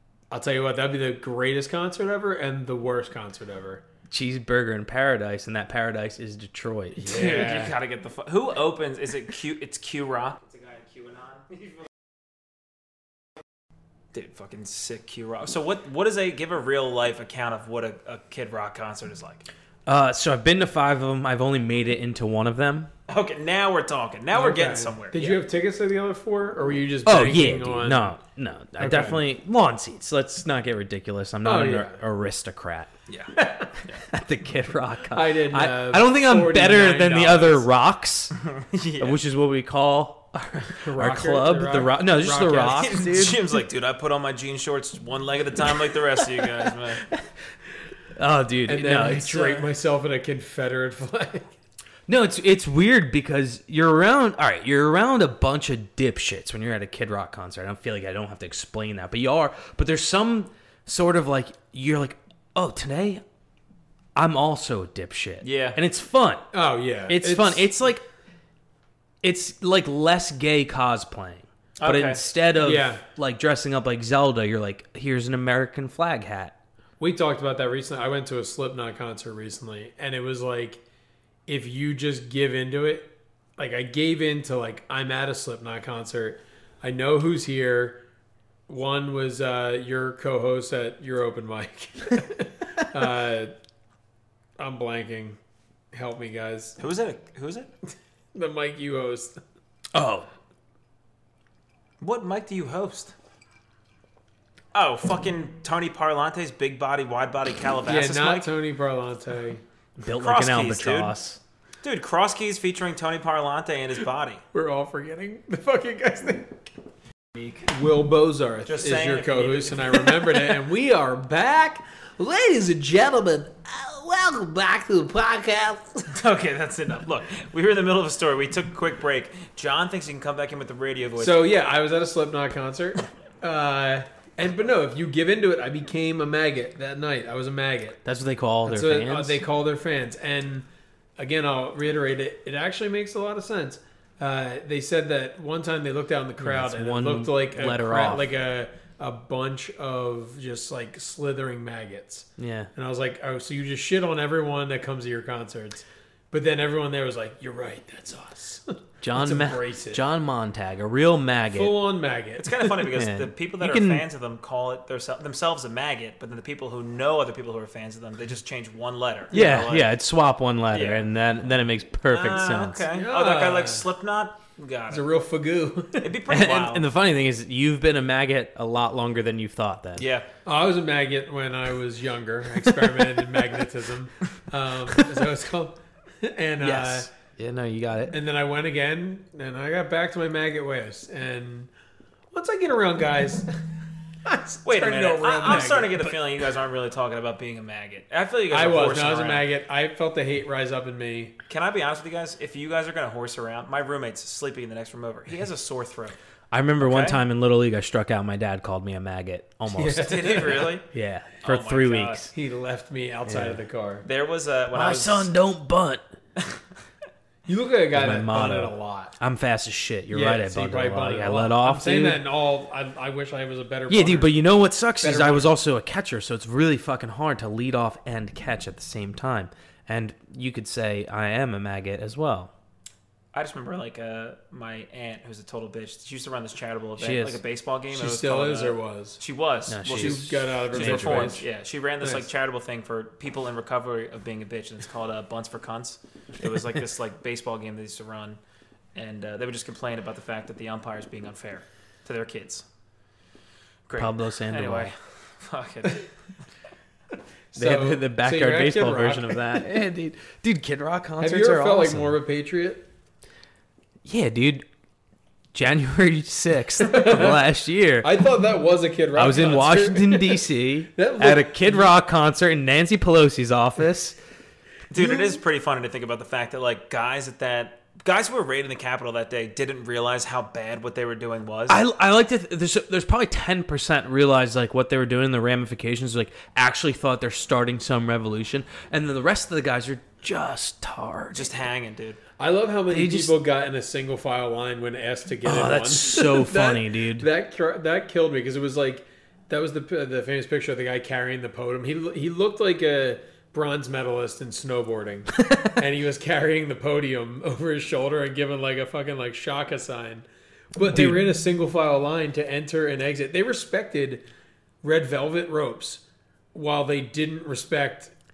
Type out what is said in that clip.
I'll tell you what. That'd be the greatest concert ever and the worst concert ever. cheeseburger in paradise, and that paradise is Detroit. Dude, Yeah. you gotta get the fu- Who opens? Is it Q? It's Q Rock. It's a guy at QAnon. Dude, fucking sick Q Rock. So what? What is a give a real life account of what a, a Kid Rock concert is like? Uh, so I've been to five of them. I've only made it into one of them. Okay, now we're talking. Now we're getting Okay. somewhere. Did Yeah. you have tickets to the other four, or were you just? Oh yeah, banking dude. on- no, no, I Okay. definitely lawn seats. Let's not get ridiculous. I'm not Oh, an yeah. aristocrat Yeah. at the Kid Rock. I did, I, uh, I don't think I'm better than the $49. other rocks, uh, Yeah. which is what we call our, our Rockers, club. the The, Rock- rock, no, just the Rockers. rocks, dude. Jim's like, dude, I put on my jean shorts one leg at a time, like the rest of you guys, man. Oh, dude, And then no, I it's drape uh, myself in a Confederate flag. No, it's it's weird because you're around. All right, you're around a bunch of dipshits when you're at a Kid Rock concert. I don't feel like I don't have to explain that, but you are. But there's some sort of like you're like, oh, today I'm also a dipshit. Yeah. and it's fun. Oh yeah, It's, fun. It's like it's like less gay cosplaying, but Okay. instead of Yeah. like dressing up like Zelda, you're like, here's an American flag hat. we talked about that recently. I went to a Slipknot concert recently, and it was like if you just give into it. Like I gave in to like I'm at a Slipknot concert. I know who's here. One was uh, your co-host at your open mic. uh, I'm blanking. Help me, guys. Who is it? Who is it? The mic you host. Oh, What mic do you host? Oh, fucking Tony Parlante's big body, wide body Yeah, Calabasas not mic. Tony Parlante. built Cross like an keys, dude. albatross. Dude, Cross Keys featuring Tony Parlante and his body. We're all forgetting the fucking guy's name. Will Bozarth Just is saying your if you co-host, and I remembered it. And we are back, ladies and gentlemen. uh, Welcome back to the podcast. Okay, that's enough. Look, we were in the middle of a story. We took a quick break. John thinks he can come back in with the radio voice. So yeah, I was at a Slipknot concert, uh, and but no, if you give into it, I became a maggot that night. I was a maggot. That's what they call their so fans. uh, they call their fans. And again, I'll reiterate it. It actually makes a lot of sense. Uh, they said that one time they looked out in the crowd that's and one it looked like a letter cra- off. like a a bunch of just like slithering maggots. yeah. And I was like, oh, so you just shit on everyone that comes to your concerts. But then everyone there was like, you're right, that's us. John Let's Ma- embrace it. John Montag, a real maggot. Full on it's maggot. kind of funny because Man. the people that You are can- fans of them call it their, themselves a maggot, but then the people who know other people who are fans of them, they just change one letter. You yeah, know, like, yeah. It's swap one letter, Yeah. and then then it makes perfect "Ah, sense. Okay. Oh, that guy Yeah. likes Slipknot? Got It's a it. real fagoo. It'd be And, pretty wild. and the funny thing is, you've been a maggot a lot longer than you thought. Then, yeah. I was a maggot when I was younger. I experimented in magnetism. Um, is that what it's called? And uh, Yes. yeah. No, you got it. And then I went again, and I got back to my maggot ways. And once I get around guys, I Wait a started minute. around I, I'm maggot. starting to get a feeling you guys aren't really talking about being a maggot. I feel you guys. I are was. horsing No, I was a around. maggot. I felt the hate rise up in me. Can I be honest with you guys? If you guys are gonna horse around, my roommate's sleeping in the next room over. He has a sore throat. I remember one Okay. time in little league, I struck out. My dad called me a maggot almost. Yeah, Did he really? for my three God. weeks. He left me outside of the car. There was a when I My was son don't bunt. You look like a guy my that motto. bunted a lot. I'm fast as shit. You're Yeah, right. I so you bunted probably a lot. bunted I a let lot. off. I'm saying dude. that in all. I, I wish I was a better. Yeah, dude, punter. but you know what sucks is Better I was also a catcher, so it's really fucking hard to lead off and catch at the same time. And you could say I am a maggot as well. I just remember like uh, my aunt who's a total bitch. She used to run this charitable event, She is. like a baseball game. It she was still called, is uh, or was. She was. well, she's- She she's got out of her she's major reformed. ways. Yeah, she ran this like Nice. charitable thing for people in recovery of being a bitch, and it's called uh, Bunts for Cunts. It was like this like baseball game they used to run, and uh, they would just complain about the fact that the umpires being unfair to their kids. Great. Pablo Sandoval. Anyway, fuck it. They So- had the, so the backyard you're at Kid baseball Rock. version of that. Yeah, dude, dude, Kid Rock concerts Have you ever are felt awesome. like more of a patriot? Yeah, dude. January sixth of last year, I, I thought that was a kid. Rock was in concert. Washington D.C. That looked- at a Kid Rock concert in Nancy Pelosi's office. Dude, it is pretty funny to think about the fact that like guys at that guys who were raiding the Capitol that day didn't realize how bad what they were doing was. I, I like to. Th- there's there's probably ten percent realized like what they were doing, the ramifications. Like actually thought they're starting some revolution, and then the rest of the guys are just tarred. just hanging, dude. I love how many They just- people got in a single file line when asked to get in. oh, one. that's so That- funny, dude. That cr- that killed me because it was like that was the p- the famous picture of the guy carrying the podium. He l- he looked like a bronze medalist in snowboarding, and he was carrying the podium over his shoulder and giving like a fucking like shaka sign. But they Dude. were in a single file line to enter and exit. They respected red velvet ropes, while they didn't respect